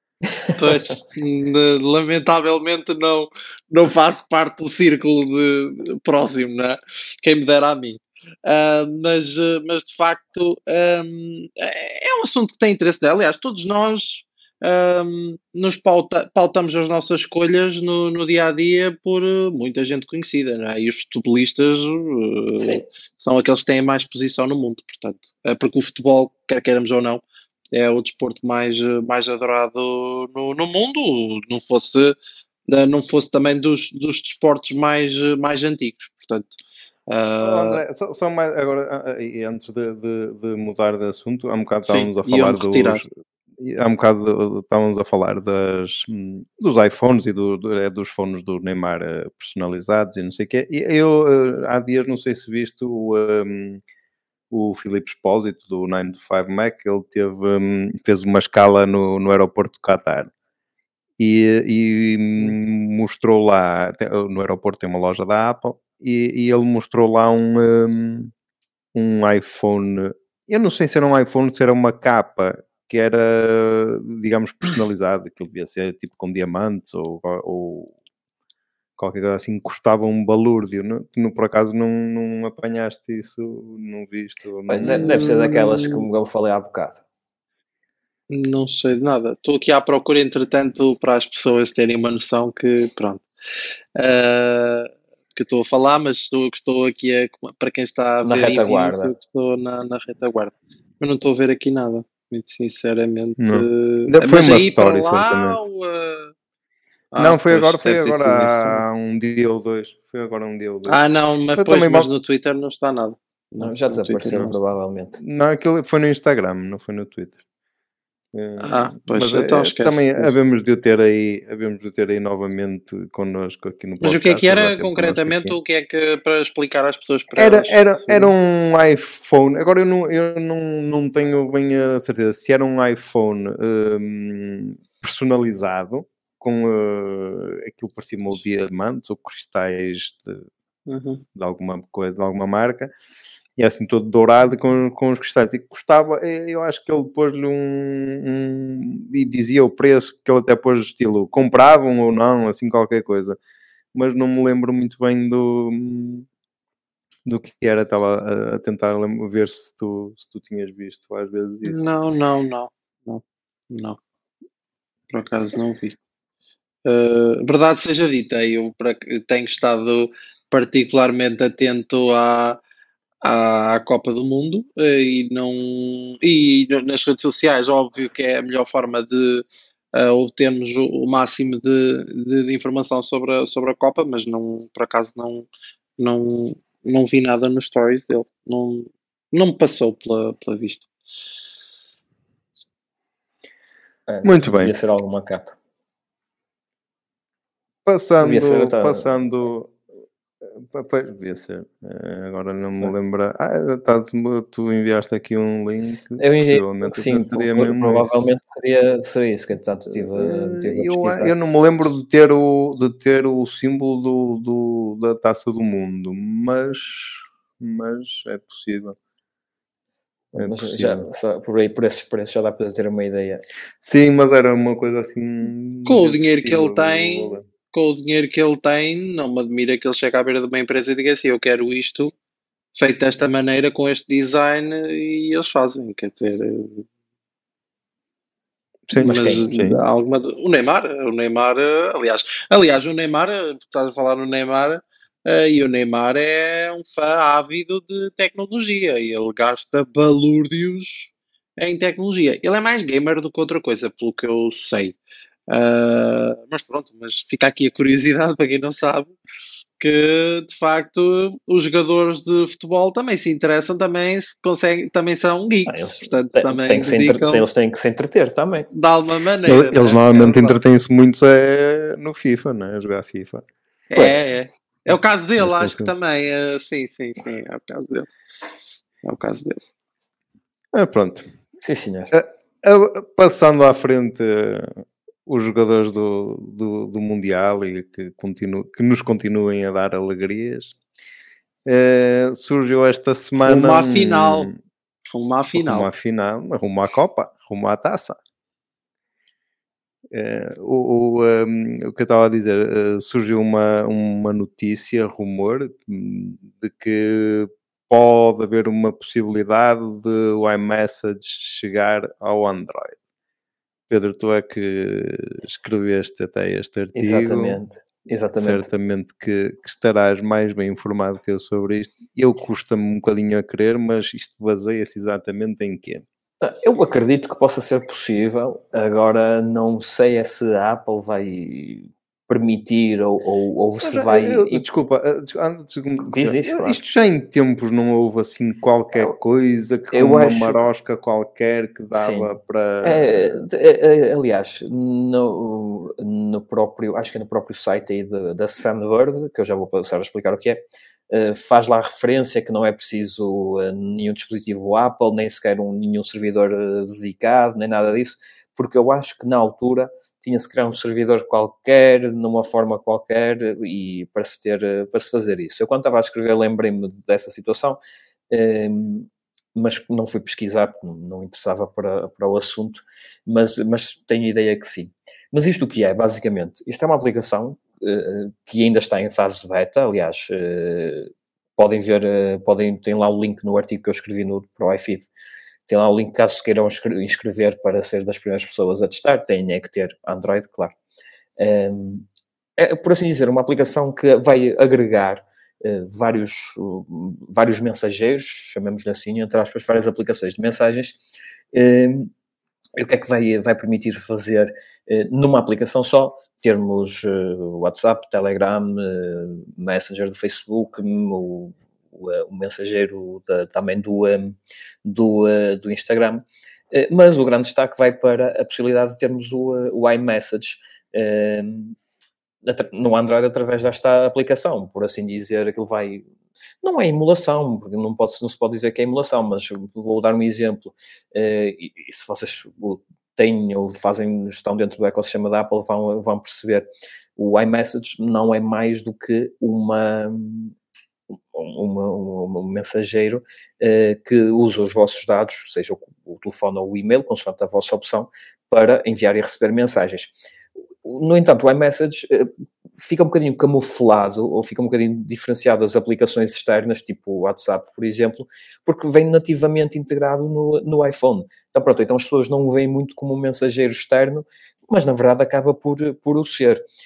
Pois, lamentavelmente não, não faço parte do círculo de, próximo, né? quem me dera a mim. Uh, mas, mas de facto um, é um assunto que tem interesse dela. Aliás, todos nós um, nos pauta, pautamos as nossas escolhas no, no, dia a dia por muita gente conhecida, não é? E os futebolistas uh, são aqueles que têm mais posição no mundo, portanto, é porque o futebol, quer queiramos ou não, é o desporto mais, mais adorado no, no mundo, não fosse, não fosse também dos, dos desportos mais, mais antigos. Portanto, Oh, André, só, só mais agora, ah, ah, e antes de, de- de mudar de assunto, há um bocado Sim, estávamos a falar dos. Há um bocado estávamos a falar das, dos iPhones e do- é, dos fones do Neymar eh, personalizados e não sei o quê. E eu eh, há dias, não sei se viste o, hum, o Filipe Espósito do 9 to 5 Mac, ele teve, hum, fez uma escala no, no aeroporto do Qatar e, e, hum, mostrou lá, no aeroporto tem uma loja da Apple, e, e ele mostrou lá um, hum, um iPhone, eu não sei se era um iPhone, se era uma capa que era, digamos, personalizado, aquilo devia ser tipo com diamantes ou, ou qualquer coisa assim, custava um balúrdio. Não, tu, por acaso não, não apanhaste isso, não viste? não- Deve ser daquelas que eu falei há bocado. Não sei de nada. Estou aqui à procura, entretanto, para as pessoas terem uma noção que, pronto, ah, que estou a falar, mas estou, que estou aqui a, para quem está a Na ver em vídeo, retaguarda. que estou na, na retaguarda. Mas não estou a ver aqui nada, muito sinceramente. Não. eh, Ainda foi uma lá, certamente. ou, ah, ah, não, foi agora, foi agora há um dia ou dois. Foi agora um dia ou dois. Ah, não, mas, pois, também mas no Twitter não está nada. Não, já desapareceu, provavelmente. Não, aquilo foi no Instagram, não foi no Twitter. Ah, pois, mas então eh, esquece. também havemos de o ter aí, havemos de ter aí novamente connosco aqui no Mas podcast. o que é que era concretamente? O que é que para explicar às pessoas para Era, elas era, era um iPhone. Agora eu não, eu não, não tenho bem a certeza se era um iPhone hum, personalizado com eh, aquilo que parecia uma diamantes ou cristais de, Uhum. de alguma coisa, de alguma marca, e é assim todo dourado com, com os cristais. E custava, eh, eu acho que ele pôs-lhe um, um- e dizia o preço que ele até pôs estilo compravam ou não, assim qualquer coisa. Mas não me lembro muito bem do, do que era. Estava a, a tentar ver se tu, se tu tinhas visto às vezes isso. Não, não, não, não, não. Por acaso não vi. Uh, verdade seja dita, eu tenho estado particularmente atento à, à Copa do Mundo eh, e não e nas redes sociais, óbvio que é a melhor forma de eh, obtermos o, o máximo de, de- de informação sobre a, sobre a Copa, mas não, por acaso não, não, não vi nada nos stories dele. Não, não me passou pela, pela vista. É, Muito bem. Devia ser alguma capa. Passando, tá. passando. Eh, Pois, devia ser. Eh, Agora não me lembro. Ah, tá, tu, enviaste aqui um link. Eu enviei, sim, seria mesmo provavelmente seria, seria isso que entretanto tive, isso. tive a Eh, Eu, eu não me lembro de ter o, de ter o símbolo do, do- da taça do mundo, mas, mas é possível. É Mas já, só por aí, por esses preços, já dá para ter uma ideia. Sim, mas era uma coisa assim. Com o dinheiro que ele tem, valor. Com o dinheiro que ele tem, não me admira que ele chegue à beira de uma empresa e diga assim: Eu quero isto feito desta maneira, com este design, e eles fazem. Quer dizer, Sim, mas sim, sim. há alguma. O Neymar, o Neymar, eh, aliás, aliás, o Neymar, eh, estás a falar no Neymar, eh, e o Neymar é um fã ávido de tecnologia e ele gasta balúrdios em tecnologia. Ele é mais gamer do que outra coisa, pelo que eu sei. Ah, mas pronto, mas fica aqui a curiosidade para quem não sabe que de facto os jogadores de futebol também se interessam, também se conseguem, também são geeks, Ah, eles portanto têm- também têm que se entre- dedicam eles têm que se entreter também. de alguma maneira. Ele- Eles né? normalmente É entretêm-se muito é no FIFA, né? A jogar FIFA. É, Pois. é. É o caso dele, Mas acho que também. é, sim, sim, sim. É o caso dele. É o caso dele. Ah, pronto. Sim, senhor. Ah, Passando à frente os jogadores do, do, do Mundial e que, continu, que nos continuem a dar alegrias, eh, surgiu esta semana. Rumo à um- final. Rumo à Rumo final. à final, rumo à Copa, rumo à taça. Eh, o, o, ehm, o que eu estava a dizer, eh, surgiu uma, uma notícia, rumor, de que pode haver uma possibilidade de o iMessage chegar ao Android. Pedro, tu é que escreveste até este artigo. Exatamente. Exatamente. Certamente que, que estarás mais bem informado que eu sobre isto. Eu custa-me um bocadinho a crer, mas isto baseia-se exatamente em quê? Ah, Eu acredito que possa ser possível. Agora não sei é se a Apple vai permitir ou, ou, ou se Mas, vai. eu- eu- desculpa, eh, des- antes de- Diz isso, eu- claro. isto já em tempos não houve assim qualquer Eu- coisa que eu uma acho- marosca qualquer que dava Sim. para. É, é, é, aliás, no, no próprio, acho que é no próprio site aí da, da Sunbird, que eu já vou passar a explicar o que é, eh, faz lá referência que não é preciso eh, nenhum dispositivo Apple, nem sequer um, nenhum servidor eh, dedicado, nem nada disso, porque eu acho que na altura tinha-se criar um servidor qualquer, numa forma qualquer, e para se, ter, para se fazer isso. Eu quando estava a escrever lembrei-me dessa situação, eh, mas não fui pesquisar, porque não, não interessava para, para o assunto, mas, mas tenho a ideia que sim. Mas isto o que é, basicamente? Isto é uma aplicação eh, que ainda está em fase beta, aliás, eh, podem ver, eh, podem, tem lá o link no artigo que eu escrevi no, para o iFeed, tem lá o link caso se queiram inscre- inscrever para ser das primeiras pessoas a testar, têm é que ter Android, claro. Ehm, é, por assim dizer, uma aplicação que vai agregar eh, vários, uh, vários mensageiros, chamemos-lhe assim, entre aspas, várias aplicações de mensagens, eh, e o que é que vai, vai permitir fazer eh, numa aplicação só? Termos eh, WhatsApp, Telegram, Messenger do Facebook, o, o, eh, o mensageiro da- também do, eh, do, eh, do Instagram. Mas o grande destaque vai para a possibilidade de termos o, o iMessage no Android através desta aplicação, por assim dizer, aquilo vai. Não é emulação, porque não, pode, não se pode dizer que é emulação, mas vou dar um exemplo. E, e se vocês têm ou fazem, estão dentro do ecossistema da Apple, vão, vão perceber. O iMessage não é mais do que uma, uma, um mensageiro eh, que usa os vossos dados, seja o, o telefone ou o e-mail, consoante a vossa opção, para enviar e receber mensagens. No entanto, o iMessage eh, fica um bocadinho camuflado ou fica um bocadinho diferenciado das aplicações externas, tipo o WhatsApp, por exemplo, porque vem nativamente integrado no, no iPhone. Então, pronto, então as pessoas não o veem muito como um mensageiro externo, mas na verdade acaba por, por o ser.